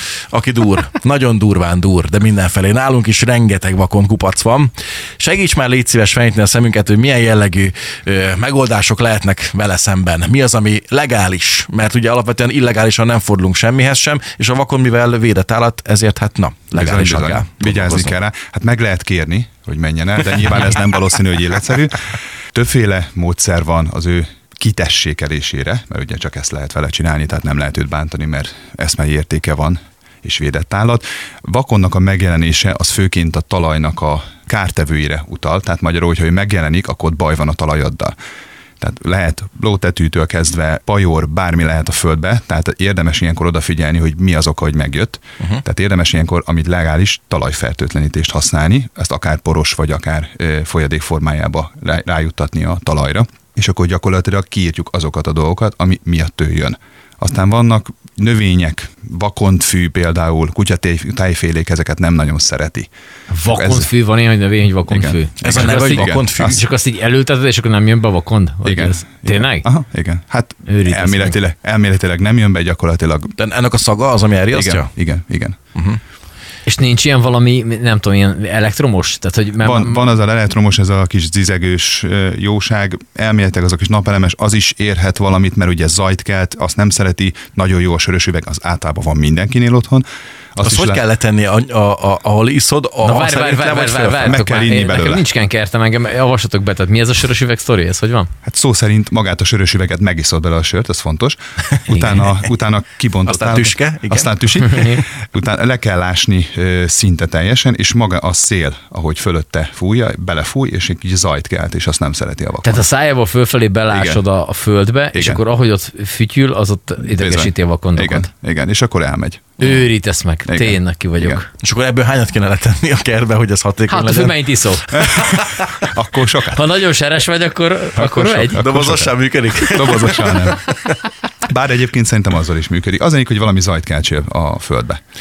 aki dur, nagyon durván dur, de mindenfelé. Nálunk is rengeteg vakond kupac van. Segíts már légy szíves fejteni a szemünket, hogy milyen jellegű ö, megoldások lehetnek vele szemben. Mi az, ami legális? Mert ugye alapvetően illegálisan nem fordulunk semmihez sem, és a vakon, mivel védett állat, ezért hát na, legálisan Bizony, kell. bizony. Vigyázni kell rá. Hát meg lehet kérni, hogy menjen el, de nyilván ez nem valószínű, hogy életszerű. Többféle módszer van az ő kitessékelésére, mert ugye csak ezt lehet vele csinálni, tehát nem lehet őt bántani, mert eszmei értéke van és védett állat. Vakonnak a megjelenése az főként a talajnak a kártevőire utal, tehát magyarul, hogyha ő megjelenik, akkor ott baj van a talajaddal. Tehát lehet lótetűtől kezdve pajor, bármi lehet a földbe, tehát érdemes ilyenkor odafigyelni, hogy mi az oka, hogy megjött. Uh-huh. Tehát érdemes ilyenkor, amit legális, talajfertőtlenítést használni, ezt akár poros, vagy akár ö, folyadék formájába rá- rájuttatni a talajra, és akkor gyakorlatilag kiírtjuk azokat a dolgokat, ami miatt ő jön. Aztán vannak növények, vakontfű például, kutyatájfélék, ezeket nem nagyon szereti. Vakondfű van ilyen, hogy növény, hogy vakondfű. Igen. Ez a Csak neve, azt hogy így- vakondfű? És csak azt így elülteted, és akkor nem jön be a vakond? Vagy Igen. Ez? Tényleg? Aha, igen. Hát Őrít ez elméletileg, elméletileg nem jön be, gyakorlatilag De ennek a szaga az, ami elriasztja? igen, igen, igen. És nincs ilyen valami, nem tudom, ilyen elektromos? Tehát, hogy mert Van, van az a elektromos, ez a kis zizegős ö, jóság, elméletek az a kis napelemes, az is érhet valamit, mert ugye zajt kelt, azt nem szereti, nagyon jó a sörös üveg, az általában van mindenkinél otthon. Azt Azt is hogy le- kell letenni, a, a, a, ahol iszod? A, Na a várj, várj, szerintem, vagy várj, várj, várj, fölfele? várj, Meg kell inni belőle. Nekem nincs kertem, engem javaslatok be, tehát mi ez a sörös üveg sztori, ez hogy van? Hát szó szerint magát a sörös üveget megiszod bele a sört, ez fontos. Utána, utána kibontott Aztán állapot- tüske, igen. Aztán tüsi. utána le kell ásni ö, szinte teljesen, és maga a szél, ahogy fölötte fújja, belefúj, és egy kis zajt kelt, és azt nem szereti a vakon. Tehát a szájából fölfelé belásod a, a földbe, Igen. és Igen. akkor ahogy ott fütyül, az ott idegesíti a igen, vakondokat. igen, és akkor elmegy. Őrítesz meg, Igen. tényleg ki vagyok. Igen. És akkor ebből hányat kéne letenni a kertbe, hogy ez hatékony Hát a legyen? mennyit iszol. Akkor sokat. Ha nagyon seres vagy, akkor, akkor, akkor sok. megy. De az sem működik. Dobozosan nem. Bár egyébként szerintem azzal is működik. Az egyik, hogy valami zajt keltsél a földbe.